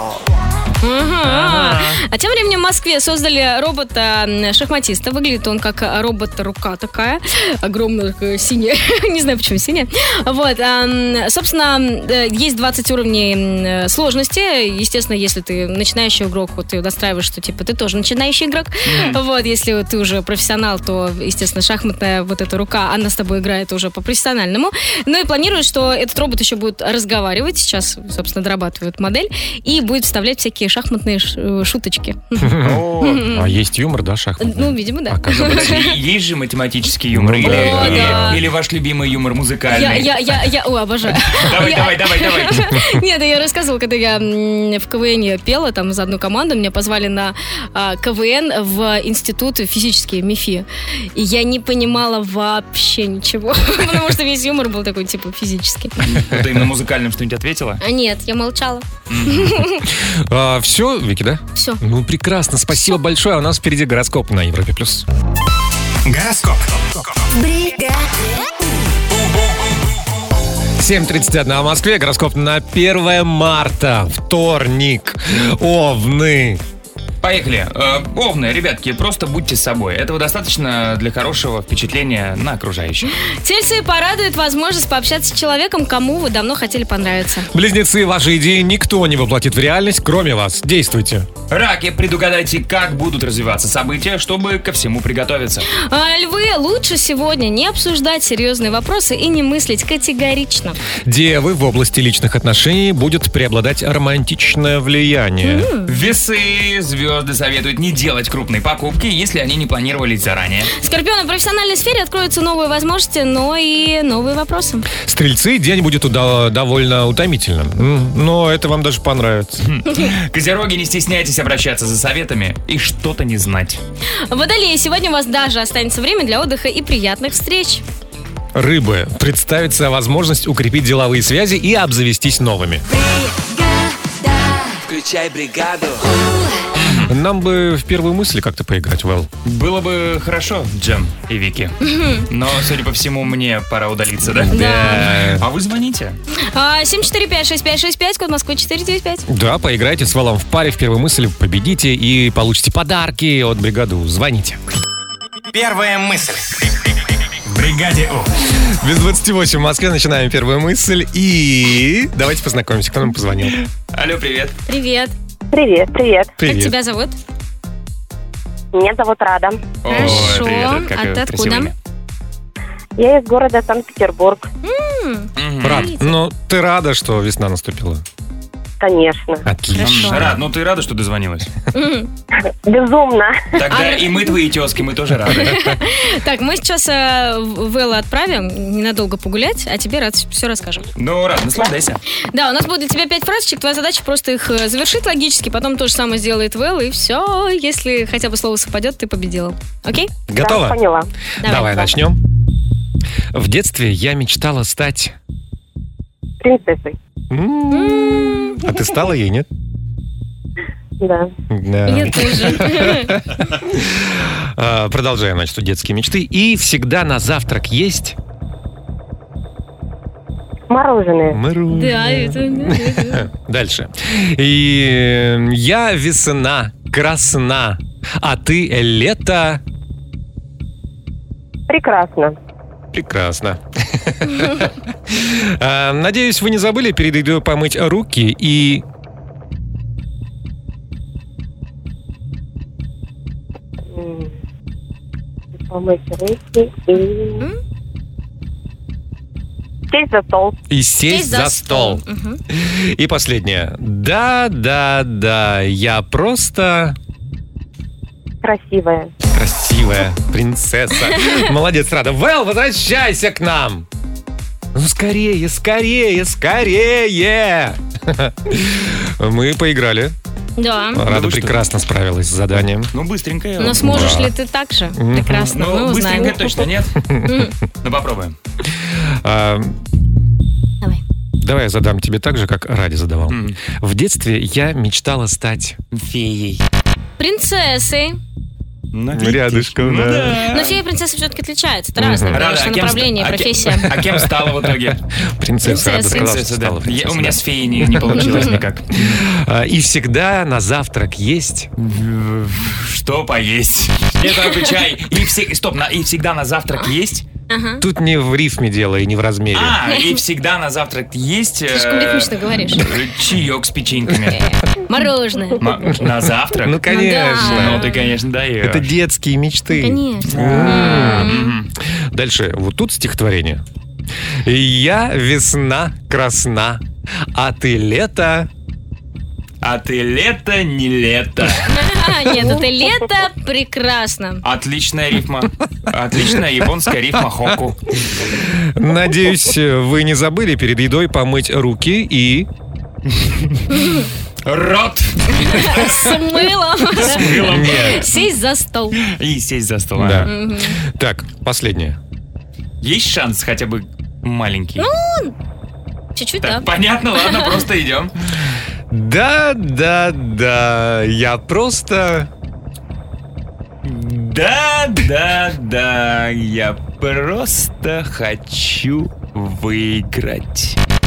Ага. А тем временем в Москве создали робота-шахматиста. Выглядит он как робот-рука такая. Огромная, такая, синяя. Не знаю, почему синяя. Вот. а, м, Собственно, э, есть 20 уровней м, э, сложности. Естественно, если ты начинающий игрок, вот ты достраиваешь, что типа ты тоже начинающий игрок. Вот. Если вот ты уже профессионал, то, естественно, шахматная вот эта рука, она с тобой играет уже по-профессиональному. Ну и планируют, что этот робот еще будет разговаривать. Сейчас, собственно, дорабатывают модель. И будет вставлять всякие шахматные ш- э, шуточки. О, А есть юмор, да, шахмат? Ну, видимо, да. Оказывается. Есть же математический юмор. Ну Или, да, да, или- да. или ваш любимый юмор Я, музыкальный. я, я, я, о, обожаю. Давай, Я- давай, давай, давай. Нет, я рассказывала, когда я м, в КВН пела там за одну команду, меня позвали на а, КВН в институт физические МИФИ. И я не понимала вообще ничего, потому что весь юмор был такой, типа, физический. Ты именно музыкальным что-нибудь ответила? А нет, я молчала. все, А, Вики, да? Все. Ну, прекрасно, спасибо большое. А у нас впереди гороскоп на Европе+. плюс. Гороскоп. Бригада. 7.31 в Москве, гороскоп на 1 марта, вторник, овны. Поехали. Э, Овны, ребятки, просто будьте собой. Этого достаточно для хорошего впечатления на окружающих. Тельцы порадует возможность пообщаться с человеком, кому вы давно хотели понравиться. Близнецы, ваши идеи никто не воплотит в реальность, кроме вас. Действуйте. Раки, предугадайте, как будут развиваться события, чтобы ко всему приготовиться. А львы, лучше сегодня не обсуждать серьезные вопросы и не мыслить категорично. Девы, в области личных отношений будет преобладать романтичное влияние. Весы, звезды советуют не делать крупные покупки, если они не планировались заранее. Скорпион, в профессиональной сфере откроются новые возможности, но и новые вопросы. Стрельцы, день будет уда- довольно утомительным, М, но это вам даже понравится. Козероги, не стесняйтесь обращаться за советами и что-то не знать. Водолеи, сегодня у вас даже останется время для отдыха и приятных встреч. Рыбы, представится возможность укрепить деловые связи и обзавестись новыми. Включай бригаду. Нам бы в первую мысль как-то поиграть, Вэл. Было бы хорошо, Джем и Вики. Но, судя по всему, мне пора удалиться, да? Да. А вы звоните. А, 745-6565, код Москвы 495. Да, поиграйте с Вэлом в паре в первую мысль, победите и получите подарки от бригаду. Звоните. Первая мысль. В бригаде У. Без 28 в Москве начинаем первую мысль и... Давайте познакомимся, кто нам позвонил. Алло, привет. Привет. Привет, привет. Привет. Как тебя зовут? Меня зовут Рада. Ой, Хорошо. привет, какое А красивое ты откуда? имя. Я из города Санкт-Петербург. Мгм. Рад. Ну, ты рада, что весна наступила? Конечно. Отлично. Хорошо. Рад, ну ты рада, что дозвонилась? Мгм. Безумно. Тогда А- и мы твои тезки, мы тоже рады. Так, мы сейчас э, в- Вэлла отправим ненадолго погулять, а тебе Рад все расскажем. Ну, рад, наслаждайся. Да, у нас будет для тебя пять фразочек. Твоя задача просто их э, завершить логически, потом то же самое сделает Вэлла, и все. Если хотя бы слово совпадет, ты победила. Окей? Да, Готово? поняла. Давай, начнем. В детстве я мечтала стать... Принцессой. М, А ты стала ей, нет? Да. Да. Я тоже. А, Продолжаем, значит, детские мечты. И всегда на завтрак есть... Мороженое. Мороженое. Да, это... ну, Э, Дальше. И э, я весна, красна, а ты лето. Прекрасно. Прекрасно. А, Надеюсь, вы не забыли перед едой помыть руки и... М. Помыть руки и... Сесть за стол. И сесть за стол. Мгм. И последнее. Да, да, да, я просто Красивая. красивая принцесса. Молодец, Рада. Вэл, возвращайся к нам. Ну, скорее, скорее, скорее. Мы поиграли. Да. Ну, Рада вы что? прекрасно справилась с заданием. Ну, быстренько. я- Но сможешь Да. ли ты так же? Мгм. Прекрасно, мы Ну, быстренько узнаем. точно нет. М. Ну, попробуем. А, Давай. Давай я задам тебе так же, как Ради задавал. М. В детстве я мечтала стать... Феей. Принцессы. Ну, Рядышком, видишь. Ну, да. Но фея и принцесса все-таки отличаются. Это Мгм. разное, Рада, потому что а кем ст- направление, а кем- профессия. А кем стала в итоге? Принцесса, Рада сказала, Принцесса. что Принцесса, да. стала Я- У принцессой, меня с феей не не получилось никак. да. А, И всегда на завтрак есть... Что поесть? Я только чай. И все- Стоп, на- и всегда на завтрак есть? Ага. Тут не в рифме дело и не в размере. А, и всегда на завтрак есть... э, Слишком ритмично говоришь. Э. э, Чаек с печеньками. Мороженое. М- На завтрак? Ну, да. конечно. Ну, ты, конечно, даешь. Это детские мечты. Ну, Конечно. М. М. Мгм. Дальше, вот тут стихотворение. Я весна красна, а ты лето. А ты лето, не лето. А, Нет, это лето прекрасно. Отличная рифма. Отличная японская рифма хоку. Надеюсь, вы не забыли перед едой помыть руки и... Рот! С мылом. Мылом. Сесть за стол. И сесть за стол. а. Да. Мгм. Так, последнее. Есть шанс хотя бы маленький? Чуть-чуть, Ну да. Так, понятно, ладно, просто идем. Да, да, да, я просто... Да, да, да, я просто хочу выиграть.